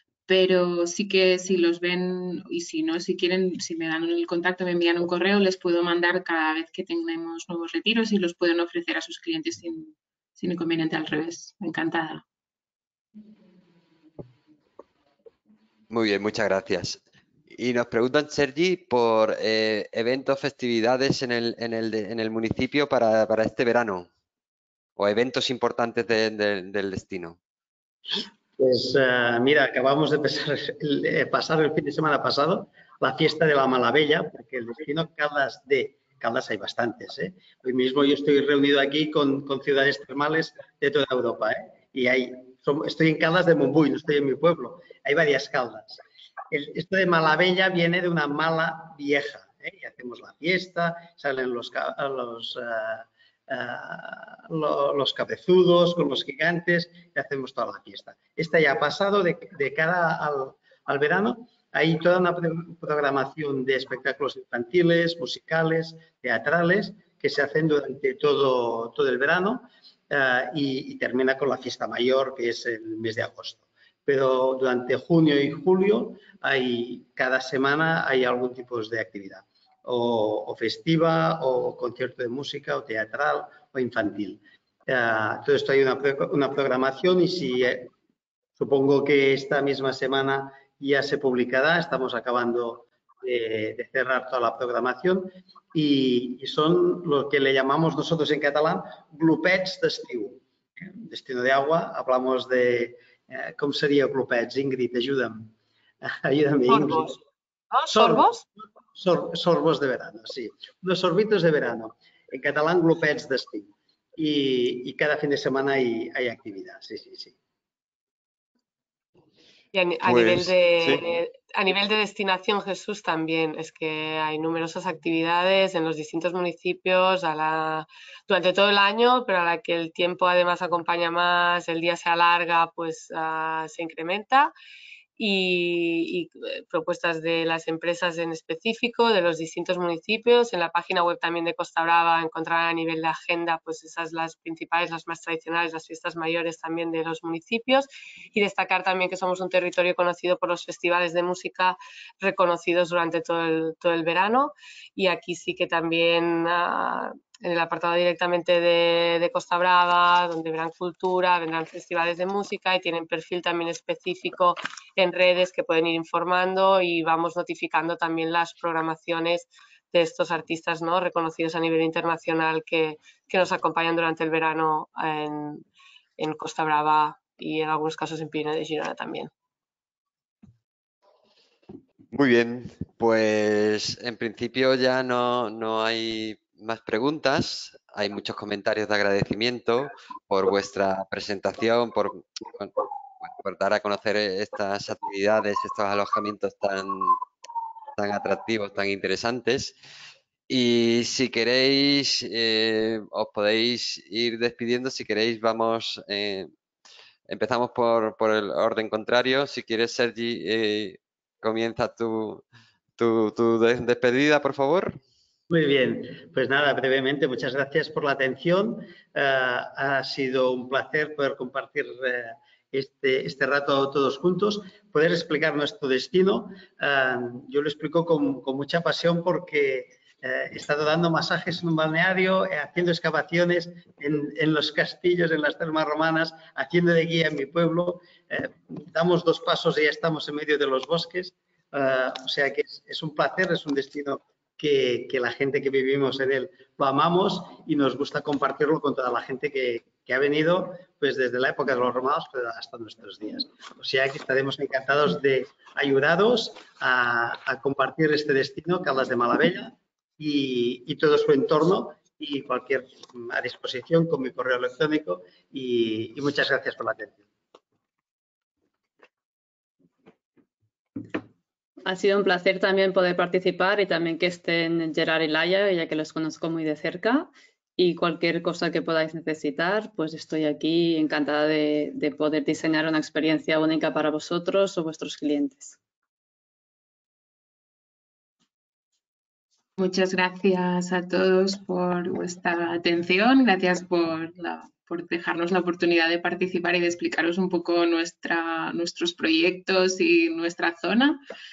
pero sí que si los ven y si no, si quieren, si me dan el contacto, me envían un correo, les puedo mandar cada vez que tengamos nuevos retiros y los pueden ofrecer a sus clientes sin, inconveniente al revés. Encantada. Muy bien, muchas gracias. Y nos preguntan, Sergi, por eh, eventos, festividades en el, en el, en el municipio para, para, este verano o eventos importantes del destino. Pues uh, mira, acabamos de pasar el, eh, pasar el fin de semana pasado la fiesta de la Malabella, porque el destino Caldas de Caldas hay bastantes. ¿eh? Hoy mismo yo estoy reunido aquí con, con ciudades termales de toda Europa ¿eh? y hay, estoy en Caldas de Mumbuy, no estoy en mi pueblo. Hay varias Caldas. Esto de Malabella viene de una mala vieja. ¿eh? Y hacemos la fiesta, salen los, los uh, los cabezudos, con los gigantes y hacemos toda la fiesta. Esta ya ha pasado de, cara al, verano. Hay toda una programación de espectáculos infantiles, musicales, teatrales, que se hacen durante todo, todo el verano uh, y termina con la fiesta mayor, que es el mes de agosto pero durante junio y julio hay cada semana hay algún tipo de actividad o, festiva, o concierto de música, o teatral, o infantil. Uh, todo esto hay una, una programación y si eh, supongo que esta misma semana ya se publicará, estamos acabando de, de cerrar toda la programación y, y, son lo que le llamamos nosotros en catalán glupets d'estiu. Destino de agua, hablamos de, eh, ¿cómo sería glupets? Ingrid, ayúdame. ayúdame Sorbos. ¿Sorbos? sorbos de verano, sí. Unos sorbitos de verano. En catalán, glopets d'estiu. Y, y, cada fin de semana hay, hay actividad, sí, sí, sí. Y a, nivel pues, de, a nivel de destinación, Jesús, también. Es que hay numerosas actividades en los distintos municipios a la, durante todo el año, pero a la que el tiempo además acompaña más, el día se alarga, pues uh, se incrementa y, eh, propuestas de las empresas en específico, de los distintos municipios. En la página web también de Costa Brava encontrarán a nivel de agenda pues esas las principales, las más tradicionales, las fiestas mayores también de los municipios y destacar también que somos un territorio conocido por los festivales de música reconocidos durante todo el, todo el verano y aquí sí que también ah, en el apartado directamente de, Costa Brava, donde verán cultura, vendrán festivales de música y tienen perfil también específico en redes que pueden ir informando y vamos notificando también las programaciones de estos artistas ¿no? reconocidos a nivel internacional que, nos acompañan durante el verano en, en Costa Brava y en algunos casos en Pirineo de Girona también. Muy bien, pues en principio ya no, no, hay más preguntas. Hay muchos comentarios de agradecimiento por vuestra presentación, por, por dar a conocer estas actividades, estos alojamientos tan, tan atractivos, tan interesantes. Y si queréis, eh, os podéis ir despidiendo. Si queréis, vamos, eh, empezamos por, por, el orden contrario. Si quieres, Sergi, eh, comienza tu, tu, tu, despedida, por favor. Muy bien, pues nada, brevemente, muchas gracias por la atención. ha sido un placer poder compartir este, este rato todos juntos, poder explicar nuestro destino. yo lo explico con, mucha pasión porque eh, he estado dando masajes en un balneario, eh, haciendo excavaciones en, los castillos, en las termas romanas, haciendo de guía en mi pueblo. Eh, damos dos pasos y ya estamos en medio de los bosques. o sea que es, un placer, es un destino que, la gente que vivimos en él lo amamos y nos gusta compartirlo con toda la gente que, ha venido pues desde la época de los romanos hasta nuestros días. O sea que estaremos encantados de ayudaros a, a compartir este destino, Carlas de Malavella, y, todo su entorno y cualquier a disposición con mi correo electrónico y, muchas gracias por la atención. Ha sido un placer también poder participar y también que estén Gerard y Laia, ya que los conozco muy de cerca. Y cualquier cosa que podáis necesitar, pues estoy aquí encantada de poder diseñar una experiencia única para vosotros o vuestros clientes. Muchas gracias a todos por vuestra atención, gracias por, dejarnos la oportunidad de participar y de explicaros un poco nuestros proyectos y nuestra zona